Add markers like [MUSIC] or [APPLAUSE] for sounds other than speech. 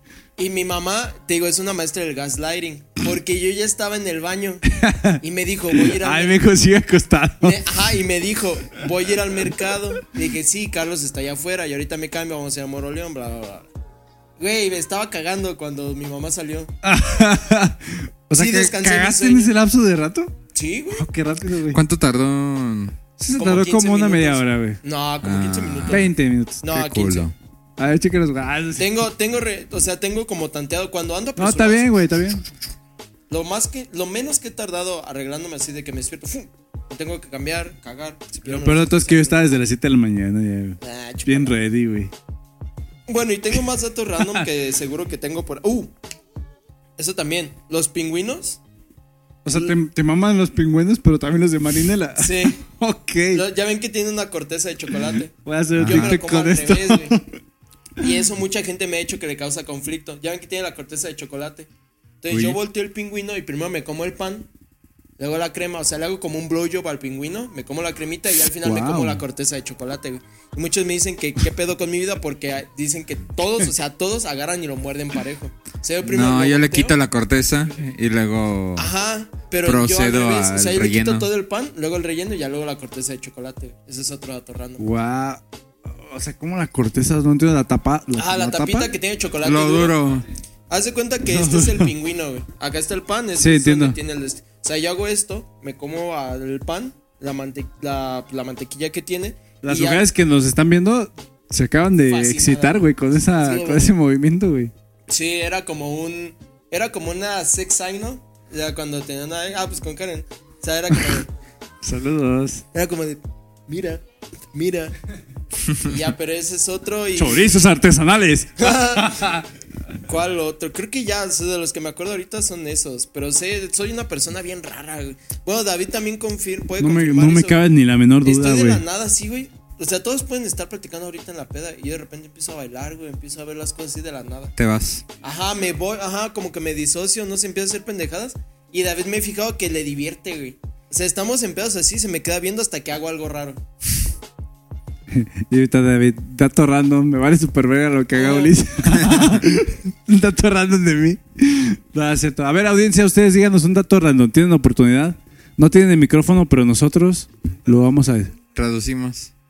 Y mi mamá, te digo, es una maestra del gaslighting. Porque yo ya estaba en el baño. Y me dijo, voy a ir [LAUGHS] al Ay, mer- me consigue acostado. me- ajá, y me dijo, voy a ir al mercado. Y dije, sí, Carlos está allá afuera. Y ahorita me cambio, vamos a ir a Moroleón, bla, bla, bla. Güey, me estaba cagando cuando mi mamá salió. [LAUGHS] o sea, Sí, que descansé en ¿cagaste mi en sueño. ese lapso de rato? Sí, güey. Oh, qué rápido, güey. ¿Cuánto tardó? en- Sí, se Como tardó 15 como una media minutos. hora, güey. No, como 15 minutos. 20 minutos. No, Qué 15. culo. A ver, chequen los. Ah, sí. Tengo, tengo, re- o sea, tengo como tanteado cuando ando No, está apresurado, bien, güey, está bien. Lo más que, lo menos que he tardado arreglándome así de que me despierto, ¡fum! Me tengo que cambiar, cagar. cepillarme Pero los todo es que yo estaba desde las 7 de la mañana ya, güey. dientes. Ah, chupa. Bien ready, güey. Bueno, y tengo más [LAUGHS] datos random que seguro que tengo por. ¡Uh! Eso también. Los pingüinos. O sea, te, te maman los pingüinos, pero también los de marinela. Sí. [LAUGHS] ok. Lo- ya ven que tiene una corteza de chocolate. Voy a hacer un Yo me lo TikTok como con al esto. revés, güey. Y eso mucha gente me ha hecho que le causa conflicto. Ya ven que tiene la corteza de chocolate. Entonces Oye. yo volteo el pingüino y primero me como el pan. Luego la crema, o sea, le hago como un blowjob al pingüino, me como la cremita y al final me Guau. como la corteza de chocolate, güey. Y muchos me dicen que qué pedo con mi vida porque ah, dicen que todos, o sea, todos agarran y lo muerden parejo. O sea, yo primero No, lo yo le volteo. Ah, quito la corteza y luego. Ajá, pero yo Procedo al revés, o al sea, yo le quito relleno. todo el pan, luego el relleno y ya luego la corteza de chocolate. güey. Ese es otro dato random. Guau. O sea, como la corteza, no entiendo la tapa. La, Ah, la, la tapita tapa? que tiene chocolate. Lo güey. duro. [LAUGHS] Haz de cuenta que este es el pingüino, güey. Acá está el pan, este Sí, es donde entiendo. tiene el este. O sea, yo hago esto, me como al pan, la, mante- la, la mantequilla que tiene. Las y ya- mujeres que nos están viendo se acaban de Fascinadas. excitar, güey, con, esa, Sí, con güey. ese movimiento, güey. Sí, era como un. Era como una sex sign, ¿no? O sea, cuando tenían. a- Ah, pues con Karen. O sea, era como. [LAUGHS] Saludos. era como de. Mira, mira. [LAUGHS] ya, pero ese es otro y. Chorizos artesanales. [LAUGHS] ¿Cuál otro? Creo que ya, o sea, de los que me acuerdo ahorita son esos. Pero sé, soy una persona bien rara, güey. Bueno, David también confir- puede No me, confirmar. no me eso. cabe ni la menor duda, Estoy de güey. la nada así, güey. O sea, todos pueden estar practicando ahorita en la peda. Y yo de repente empiezo a bailar, güey. Empiezo a ver las cosas así de la nada. Te vas. Ajá, me voy, ajá, como que me disocio, no se empieza a hacer pendejadas. Y David me he fijado que le divierte, güey. O sea, estamos en pedos así, se me queda viendo hasta que hago algo raro. Y ahorita, David, dato random. Me vale super verga lo que haga No. Ulises. un dato random de mí. No, es cierto. A ver, audiencia, ustedes díganos un dato random. Tienen oportunidad. No tienen el micrófono, pero nosotros lo vamos a decir. Traducimos.